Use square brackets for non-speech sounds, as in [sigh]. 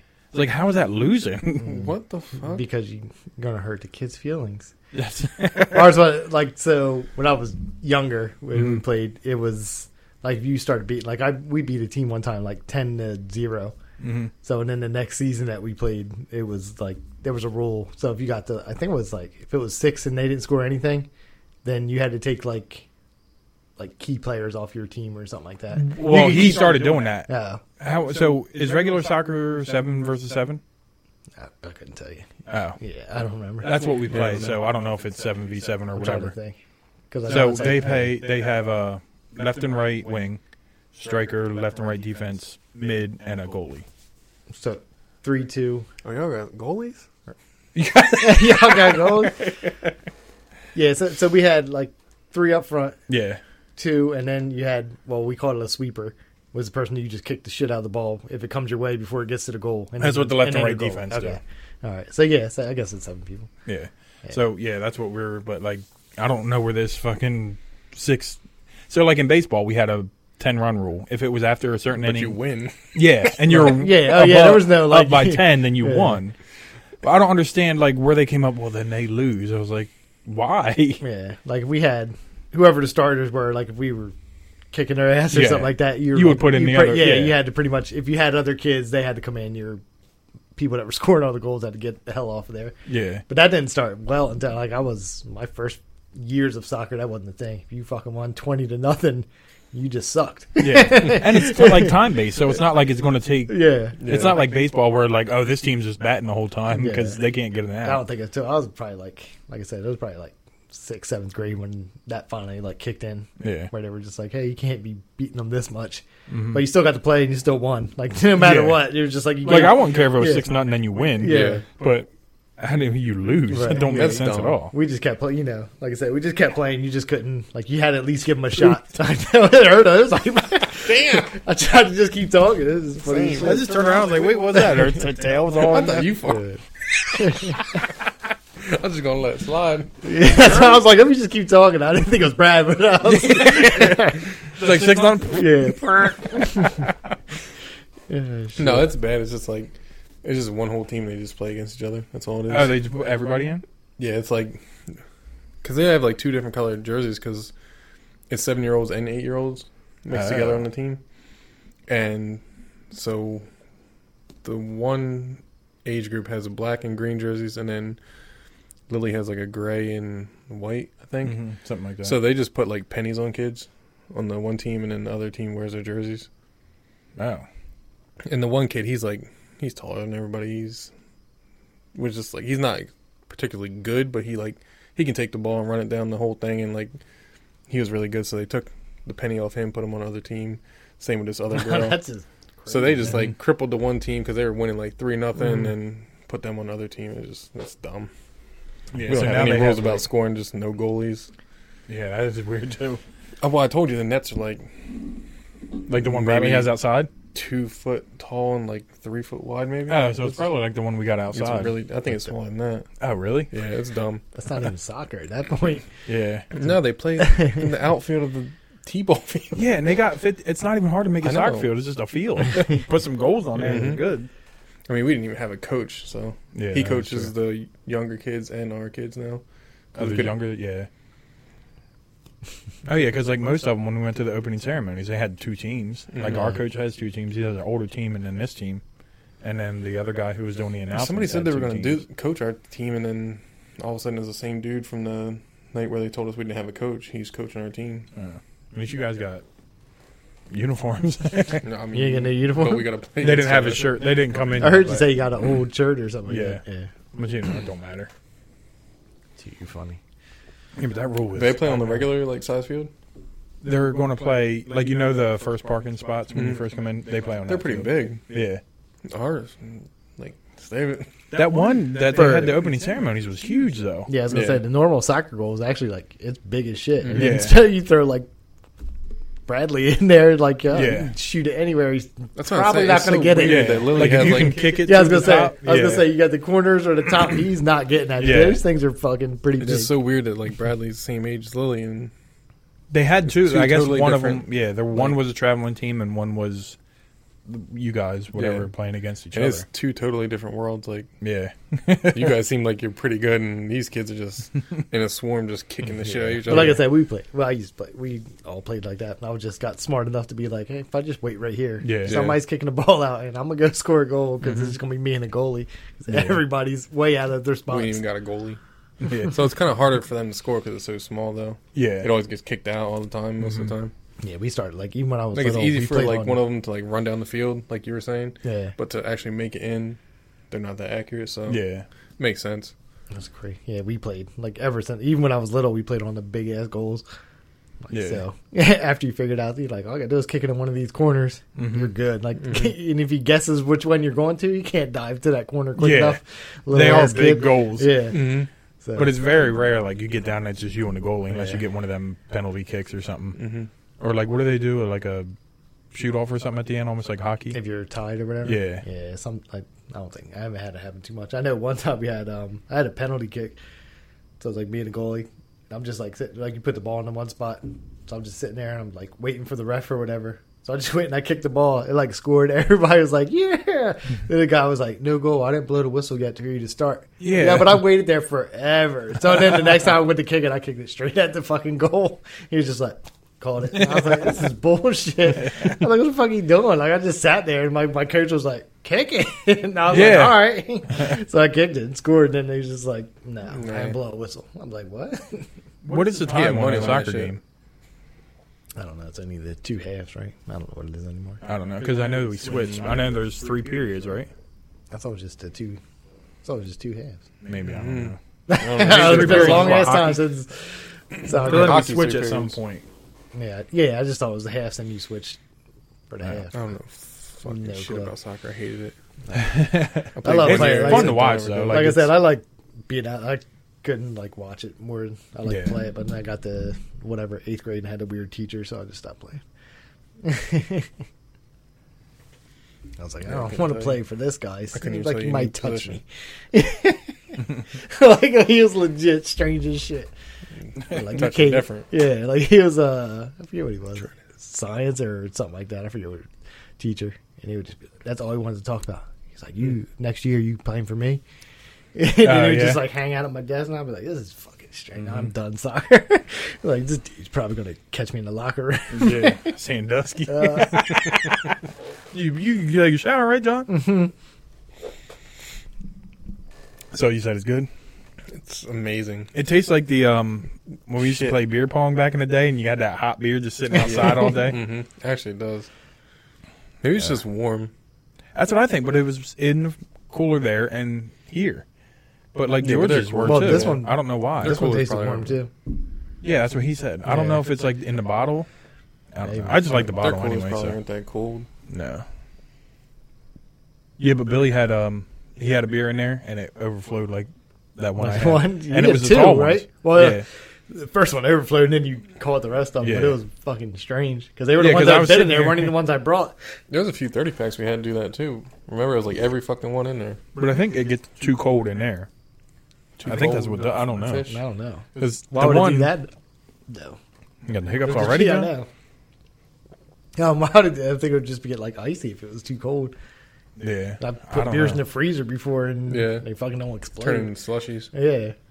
It's like, how is that losing? [laughs] What the fuck? Because you're gonna hurt the kids' feelings. that's, ours was like so when I was younger when we played it was like you started beat like I we beat a team one time like ten to 0 Mhm. So and then the next season that we played it was like there was a rule. So if you got the I think it was like if it was six and they didn't score anything, then you had to take like like key players off your team or something like that. well, he started doing that. Yeah, How so? is regular soccer seven versus seven? I, I couldn't tell you. Oh, Yeah, I don't remember. that's what we Yeah, I play. don't know. So I don't know if it's seven v seven or I'm trying to whatever. think. 'Cause I know So it's they like- pay. They have a left and right wing, striker, left and right defense, mid, and a goalie. so three two. Oh, y'all got goalies? Y'all got goals. Yeah, so, so we had like three up front, yeah. two, and then you had well, we called it a sweeper. Was the person you just kick the shit out of the ball if it comes your way before it gets to the goal. And That's then- what the left and then right the goal. defense Okay. All right. So yeah, so I guess it's seven people. Yeah. Yeah. So yeah, that's what we're. But like, I don't know where this fucking six. So like in baseball, we had a ten run rule. If it was after a certain But inning, you win. yeah, and you're [laughs] Yeah, oh, yeah, there was no, like- up [laughs] by ten, then you Yeah. won. But I don't understand like where they came up. Well, then they lose. I was like, [laughs] why? Yeah, like if we had whoever the starters were, like if we were kicking their ass or Yeah. something like that, you, were- You would put in you the pre- other- Yeah, yeah. you had to pretty much. If you had other kids, they had to come in. Your people that were scoring all the goals had to get the hell off of there. Yeah, But that didn't start well until like I was my first years of soccer. That wasn't the thing. If you fucking won twenty to nothing, you just [laughs] sucked. [laughs] yeah, and it's still like time based, so it's not like it's going to take. yeah. It's not like baseball where like oh this team's just batting the whole time Yeah. because they can't get an I don't out. think until I was probably like, like I said, it was probably like sixth, seventh grade when that finally like kicked in. Yeah. Mm-hmm. where they were just like, hey, you can't be beating them this much, but you still got to play and you still won. Like [laughs] no matter Yeah. what, it was just like you Like gave- I wouldn't care if it was Yeah. six nothing, then you win. Yeah. but how do you lose? Right. That don't make That's sense dumb. at all. [laughs] We just kept playing, you know. Like I said, we just kept playing. You just couldn't, like, you had to at least give them a shot. [laughs] I know, it hurt. I was [laughs] like, [laughs] Damn. I tried to just keep talking. This is funny. as Same. shit. I just turned around, I was like, "Wait, what's that?" Her [laughs] t- tail was all. I thought you fucked. I'm just gonna let it slide. [laughs] Yeah, so I was like, let me just keep talking. I didn't think it was Brad, but I was like, [laughs] It's like six nine. yeah. [laughs] Yeah, [laughs] shit. No, it's bad. It's just like it's just one whole team. They just play against each other. That's all it is. Oh, they just put everybody in. yeah, it's like because they have like two different colored jerseys because it's seven year olds and eight year olds mixed Oh. together on the team, and so the one age group has black and green jerseys, and then Lily has like a gray and white, I think. Mm-hmm. Something like that. So they just put like pennies on kids on the one team, and then the other team wears their jerseys. oh, And the one kid, he's like, he's taller than everybody. He's, which is like, he's not particularly good, but he like, he can take the ball and run it down the whole thing. And like, he was really good. So they took the penny off him, put him on the other team. Same with [laughs] this other girl. That's just crazy. so they just like crippled the one team because they were winning like three nothing Mm. and put them on the other team. It's just that's dumb. yeah. we don't so now have any they rules have, about like- scoring, just no goalies. yeah, that is weird too. Oh, well, I told you the Nets are like Like the one Maybe- Bradley has outside. two foot tall and like three foot wide, maybe. Oh, so it's probably like the one we got outside. It's really, I think it's smaller than that. oh, really? Yeah, it's [laughs] dumb. that's not even soccer at that point. Yeah. No, [laughs] they play in the outfield of the t-ball [laughs] field. Yeah, and they got fit. It's not even hard to make I a soccer know. field. It's just a field. Put some goals on there. and Mhm. you're Good. I mean, we didn't even have a coach, so Yeah. he that's coaches true. the younger kids and our kids now. Oh, the Good- younger. Yeah. Oh yeah, because like most of them, when we went to the opening ceremonies, they had two teams. Like our Mhm. coach has two teams. He has an older team and then this team, and then the other guy who was doing the announcement. Somebody said they were going to do coach our team, and then all of a sudden, it's the same dude from the night where they told us we didn't have a coach. He's coaching [laughs] our team. At least you guys got uniforms. [laughs] No, I mean, You ain't got no uniform? But we got to play. they didn't against have each a other. shirt. They didn't come in. [laughs] I heard you but- say you got an old shirt or something. Yeah. Like that. Yeah. But you know, it don't matter. Too funny. Yeah, but that rule was. They play on the regular like size field. They're going to play like you know the first parking spots Mm-hmm. when you Mhm. first come in. They play on. They're that pretty field. big. Yeah, Ours, like they that one that they had the opening ceremonies was huge though. Yeah, I was gonna Yeah. say the normal soccer goal is actually like it's big as shit. And Yeah. instead you throw like Bradley in there, like uh, Yeah. you can shoot it anywhere. He's That's what I'm probably saying. not It's gonna so get it. weird that Lily like has, if you like- can kick it. Yeah, I was to gonna the say. top, I was yeah. gonna say you got the corners or the top. He's not getting that. Yeah. Those things are fucking pretty It's big. just so weird that like Bradley's the same age as Lily, and They had two. Two I guess totally one of different- them. Yeah, the one like- was a traveling team and one was you guys, whatever, Yeah. playing against each and it's other. two totally different worlds. Like Yeah, [laughs] you guys seem like you're pretty good, and these kids [laughs] are just in a swarm, just kicking the shit out of each but other. like I said, we play. Well, I used to play. We all played like that. And I just got smart enough to be like, hey, if I just wait right here, Yeah. somebody's kicking the ball out, and I'm gonna go [laughs] score a goal because it's gonna be me and a goalie. 'Cause Yeah. Everybody's way out of their Mm-hmm. we ain't spots. even got a goalie, yeah, so it's kind of harder for them to score because it's so small. Though it yeah. always gets kicked out all the time, most of the time. yeah, we started like even when I was Like it's Mm-hmm. little, easy we for played like on- one of them to like run down the field, like you were saying, Yeah, but to actually make it in, they're not that accurate. So yeah. makes sense. that's crazy. Yeah, we played like ever since. Even when I was little, we played on the big ass goals. Like, Yeah. So [laughs] after you figured out, you're like, all I got to do is kick it in one of these corners. Mm-hmm. You're good. Like, [laughs] and if he guesses which one you're going to, you can't dive to that corner quick Yeah. enough. they Little are ass big kid. goals. Mm. Yeah. Mm-hmm. So, But it's very rare, like you get down and it's just you and the goalie, unless you Yeah. get one of them penalty kicks or something, Mm-hmm. or like what do they do, like a shoot off or something at the end, almost like hockey. if you're tied or whatever. Yeah. Yeah. Some like I don't think I haven't had it happen too much. I know one time we had um I had a penalty kick, so it's like me and a goalie. I'm just like sitting, like you put the ball in the one spot, so I'm just sitting there and I'm like waiting for the ref or whatever. So I just [laughs] wait and I kicked the ball. It like scored. [laughs] Everybody was like, "Yeah!" [laughs] Then the guy was like, "No goal. I didn't blow the whistle yet to hear you to start." Yeah. yeah. But I waited there forever. So then the next time I went to kick it, I kicked it straight at the fucking goal. He was just like, called it. And I was like, this is bullshit. I'm like, what the fuck are you doing? Like, I just sat there and my, my coach was like, kick it. [laughs] And I was Yeah. like, all right. [laughs] so I kicked it and scored. And then they was just like, no, I didn't Right. blow a whistle. I'm like, what? [laughs] what is the time Yeah, on money a line soccer shit. game? I don't know. It's only the two halves, right? I don't know what it is anymore. I don't know because I know we switched. I know there's three periods, right? I thought it was just the two. I thought it was just two halves. Maybe I don't know. it's been a periods long is ass hockey. time since. I so- feel like Hockey's we switch three at some periods. point. yeah, yeah. I just thought it was the halves, and you switched for the Yeah. half. I don't know fucking No shit clue. about soccer. I hated it. [laughs] I, love one playing year. it. I Fun to don't watch, ever though, do it. like- like, I said, it's- I like being out. I couldn't like watch it more. I like Yeah. play it, but then I got the whatever eighth grade and had a weird teacher, so I just stopped playing. I was like, I Yeah, I don't couldn't want to tell play for this guy. He couldn't seems even like tell he you might any touch position. me. [laughs] like he was legit strange as shit. [laughs] Like you Touch can't, different. yeah. Like he was, uh, I forget what he was, science or something like that. I forget what teacher, and he would just be, that's all he wanted to talk about. He's like, you next year, you playing for me? [laughs] and then Hmm. Oh, he would just yeah. Mm-hmm. like hang out at my desk, and I'd be like, this is fucking strange. I'm done [laughs] soccer. like this dude's probably gonna catch me in the locker room. [laughs] Yeah, [laughs] Sandusky. [laughs] you you get a shower, right, John? Mm-hmm. So you said it's good. It's amazing. It tastes like the um when we used to Shit. play beer pong back in the day, and you had that hot beer just sitting outside all day. [laughs] hmm Actually, it does. Maybe it's just warm. That's what I think. But it was in the cooler there and here. But like Yeah, but they're George's were Well, too. this one- I don't know why. this one cool, tasted probably. warm too. yeah, that's what he said. I don't Yeah. know if it's like in the bottle. I don't know. Maybe. I just like the Their bottle coolers anyway. probably So aren't that cold. no. Yeah, but Billy had um he had a beer in there and it overflowed like that one. I had. One- you and it had was the two, tall ones. right? Well, uh, yeah. yeah. The first one overflowed, and then you caught the rest of them. But Yeah. it was fucking strange because they were the Yeah, 'cause ones I that was fit in sitting there, here. weren't even the ones I brought. There was a few 30 packs we had to do that too. Remember, it was like every fucking one in there. but I think it gets too cold in there. Too I think cold that's what to the- I don't know. I fish. don't know. 'Cause Why the would one it do that though? You got the [laughs] hiccups already. Yeah, I John? know. Um, I would- I think it would just be like icy if it was too cold. Yeah, I I put don't beers know. in the freazer before, and Yeah. they fucking don't explode. Turning into slushies. Yeah,